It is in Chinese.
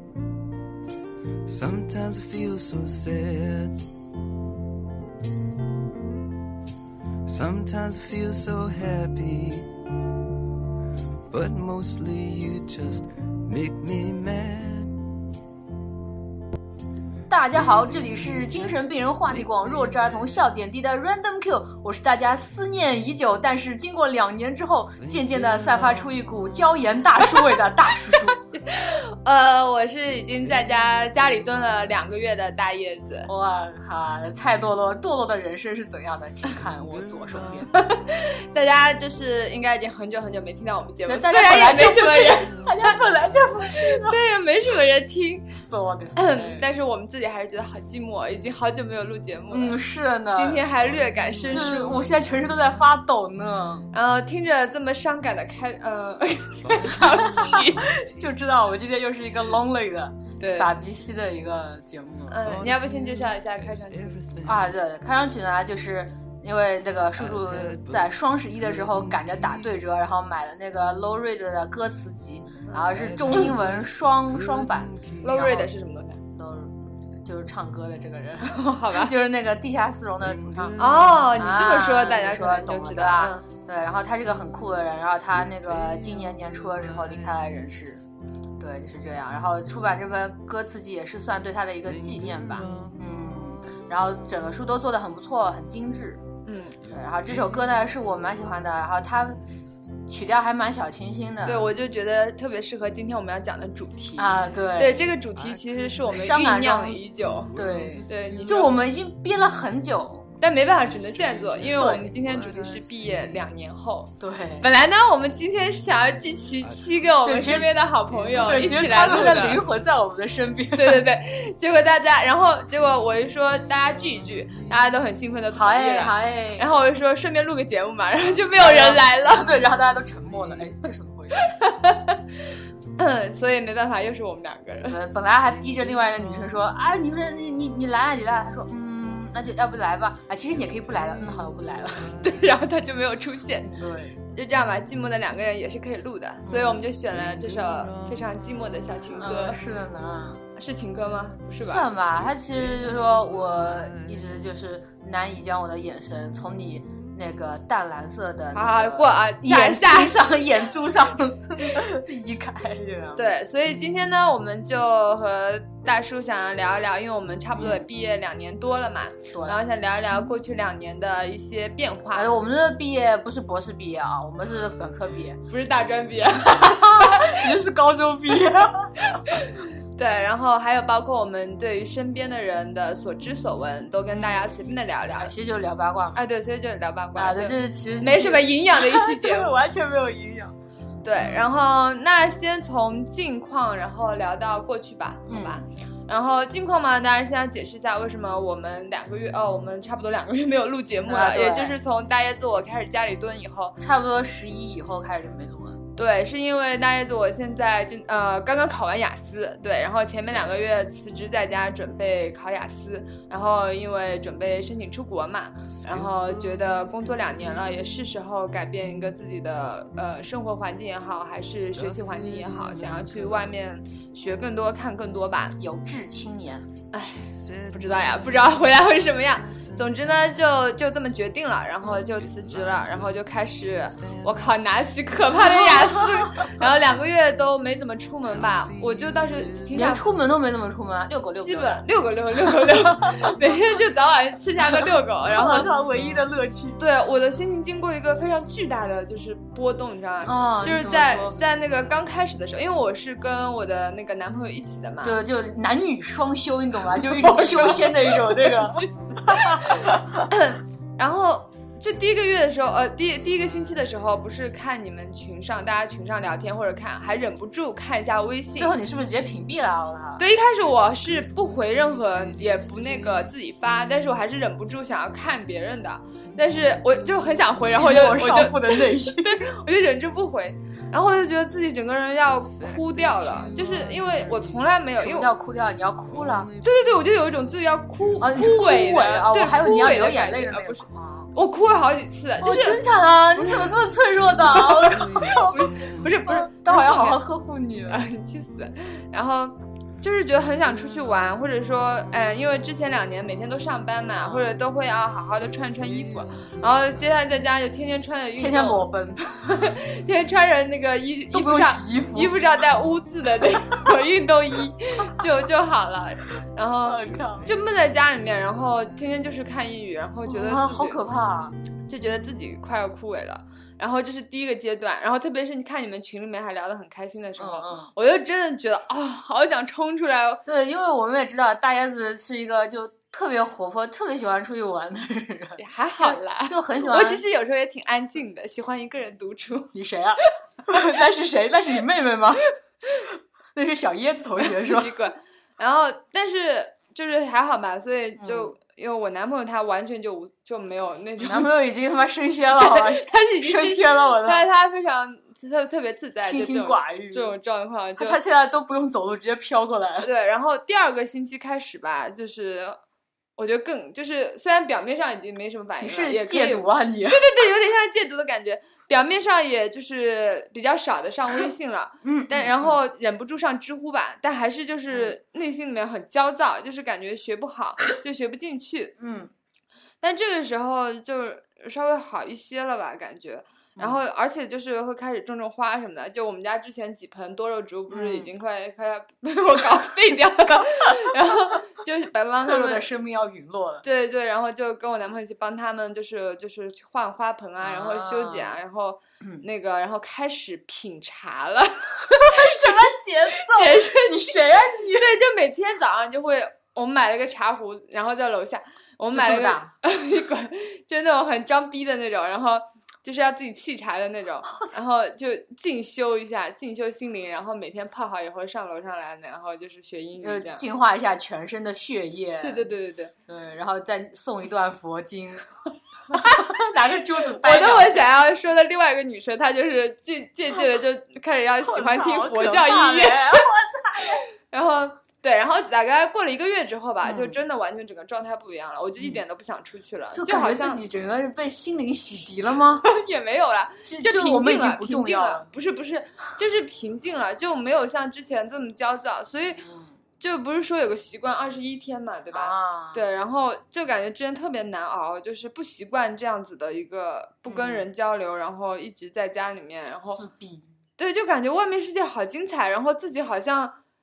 Sometimes I feel so sad. Sometimes I feel so happy. But mostly you just make me mad. 大家好，这里是精神病人话题广弱智儿童笑点低的 Random Q，我是大家思念已久，但是经过两年之后，渐渐的散发出一股椒盐大叔味的大叔 叔。呃，我是已经在家家里蹲了两个月的大叶子。哇哈，蔡堕落堕落的人生是怎样的？请看我左手边。 大家就是应该已经很久很久没听到我们节目，那虽大家本来然也就没什不么是 人，，大家本来就不是虽然也没什么人听， そうです嗯ね。但是我们自己还是觉得好寂寞，已经好久没有录节目了。嗯，是的呢。今天还略感生就是疏，我现在全身都在发抖呢，然后听着这么伤感的开 呃开场曲，就知道我今天又是一个 lonely 的对，傻逼兮的一个节目了。嗯， 你要不先介绍一下开场曲？ Everything. 啊，对，看上去呢，就是因为那个叔叔在双十一的时候赶着打对折，然后买了那个 Low Reed 的歌词集，然后是中英文双双版 low rate 是什么东西？ ，Low 就是唱歌的这个人， 好吧。 就是那个地下丝绒的主唱。哦，你这么说，啊大家你可说能懂就了知对道吧嗯对，然后他是个很酷的人，然后他那个今年年初的时候离开了人世，对，就是这样。然后出版这本歌词集也是算对他的一个纪念吧，嗯，然后整个书都做的很不错，很精致，嗯，对，然后这首歌呢是我蛮喜欢的，然后它曲调还蛮小清新的，嗯对，我就觉得特别适合今天我们要讲的主题。啊，对对，这个主题其实是我们伤感酝酿了中已久。对，对，你就说我，们已经憋了很久，但没办法，只能现在做，因为我对们今天主题是毕业两年后。对，本来呢，我们今天是想要聚齐七个我对哎们其实嗯身边的好朋友对，一其起实来他录们的灵魂在我们的身边。对对对，结果大家，然后结果我一说大家聚一聚，大家都很兴奋的同 好意哎，好了。哎，然后我就说顺便录个节目嘛，然后就没有人来了， 对，然后大家都沉默了，哎，这是怎么回事？嗯所以没办法，又是我们两个人。呃，本来还逼着另外一个女生说，啊，你说你你你来啊，你来啊，她说，嗯，那就要不来吧，啊，其实你也可以不来了，嗯，好，我不来了。对，然后他就没有出现。对，就这样吧，寂寞的两个人也是可以录的，所以我们就选了这首非常寂寞的小情歌嗯，，是的呢，是情歌吗？不是吧？嗯算吧，他其实就说我一直就是难以将我的眼神从你那个淡蓝色的那啊，个过啊，下眼下睛上眼珠上 移开，这样，对，所以今天呢，我们就和大叔想要聊一聊，因为我们差不多也毕业两年多了嘛，多然了。后想聊一聊过去两年的一些变化哎，，我们这毕业不是博士毕业啊，我们是本科毕业，不是大专毕业， 其实是高中毕业。 对，然后还有包括我们对于身边的人的所知所闻，都跟大家随便的聊一聊啊，。其实就是聊八卦嘛。嗯啊，对，所以就聊八卦，啊，对，就这是其实没什么营养的一期节节目 目，。完全没有营养。对，然后那先从近况，然后聊到过去吧，好吧？嗯然后近况嘛，当然先要解释一下为什么我们两个月，哦，我们差不多两个月没有录节目了，啊对也就是从大叶子我开始家里蹲以后， 差不多十一以后开始就没录了。对，是因为大叶子我现在就呃刚刚考完雅思，对，然后前面两个月辞职在家准备考雅思，然后因为准备申请出国嘛，然后觉得工作两年了，也是时候改变一个自己的呃生活环境也好，还是学习环境也好，想要去外面学更多、看更多吧。有志青年，不知道呀，不知道回来会是什么样。总之呢，就就这么决定了，然后就辞职了，然后就开始，我靠， 拿起可怕的雅思，然后两个月都没怎么出门吧，我就当时挺连想。出门都没怎么出门，啊遛狗遛狗。基 本遛狗遛狗遛狗遛狗， 每天就早晚吃下个遛狗，然 后他唯一的乐趣。对我的心情经过一个非常巨大的就是波动，你知道吗？哦，就是你怎么在说在那个刚开始的时候，因为我是跟我的那个男朋友一起的嘛，对，就男女双修，你懂吧？就是一种修仙的一 种那个。然后就第一个月的时候，呃，第第一个星期的时候，不是看你们群上大家群上聊天或者看，还忍不住看一下微信最。后你是不是直接屏蔽了啊我操？对，一开始我是不回任何，也不那个自己发，但是我还是忍不住想要看别人的，但是我就很想回，然后我就我就妇的内 心。我就忍住不回，然后我就觉得自己整个人要哭掉了，就是因为我从来没 有，什因么为叫哭掉？你要哭了对对对，我就有一种自己要哭啊？你是枯哭萎萎的，啊？对，我还有你枯要萎流的眼感泪的觉那不个是。 啊我哭了好几次，就哦，是真假的？你怎么这么脆弱的？啊我靠！不是不是，待嗯会儿要后好面好呵护你 了。啊，你去死！然后就是觉得很想出去玩，或者说，嗯、因为之前两年每天都上班嘛，或者都会要好好的穿穿衣服，然后接下来在家就天天穿着运动，天天裸奔，天天穿着那个衣都不衣服用上洗衣服。衣服上带污渍的那 种运动衣就就好了，然后。我靠！就闷在家里面，然后天天就是看英语，然后觉得嗯啊，自己好可怕啊！就觉得自己快要枯萎了。然后这是第一个阶段，然后特别是你看你们群里面还聊得很开心的时嗯候，嗯。我就真的觉得啊、好想冲出来，哦对，因为我们也知道大椰子是一个就特别活泼、特别喜欢出去玩的人，也还好啦。就很喜欢。我其实有时候也挺安静的，喜欢一个人独处。你谁啊？ 那是谁？那是你妹妹吗？ 那是小椰子同学 是吧？你滚！然后，但是就是还好吧，所以就、因为我男朋友他完全就无就没有那种，嗯男朋友已经他妈升仙了，好吧？ 他是已经升是天了，我的他他非常特特别自在，清就这心种寡欲。这种状况他就他现在都不用走路，直接飘过来了。对，然后第二个星期开始吧，就是我觉得更就是虽然表面上已经没什么反你应了，是也可戒以毒啊你？对对对，有点像戒毒的感觉。表面上也就是比较少的上微 信了，嗯但然后忍不住上知乎吧，但还是就是内心里面很焦躁，就是感觉学不好，就学不进去。嗯，但这个时候就是稍微好一些了吧，感觉。然嗯后，而且就是会开始种种花什么的。就我们家之前几盆多肉植物不是已嗯经快、快要被我搞废掉了， 然后就是白帮脆他弱们的生命要陨 落了。对对，然后就跟我男朋友一起帮他们，就是就是去换花盆啊，然后修剪啊，啊然后嗯那个，然后开始品茶了， 什么节奏？也是你谁啊你？ 对，就每天早上就会，我们买了个茶壶，然后在楼下，我们买就了这么大个， 你滚，就那种很装逼的那种，然后就是要自己沏茶的那 种，然后就进修一下，进修心灵，然后每天泡好以后上楼上来，然后就是学英语就这样。净化一下全身的血液。对对对对对，对，然后再诵一段佛经， 拿个珠子我掰都上我想要说的另外一个女生，她就是渐渐渐的就开始要喜欢听佛教音乐，。然后对，然后大概过了一个月之后吧，嗯就真的完全整个状态不一样了，我就一点都不想出去了，就就感好觉像自己整个人被心灵洗涤了 吗？也没有了，就就我平们已静经了，不平重静要了，。不是不是，就是平静了，就没有像之前这么焦躁，所以就不是说有个习惯二十一天嘛，对吧？啊，，对，然后就感觉之前特别难熬，就是不习惯这样子的一个不跟嗯人交流，然后一直在家里面，然后自闭。对，就感觉外面世界好精彩，然后自己好像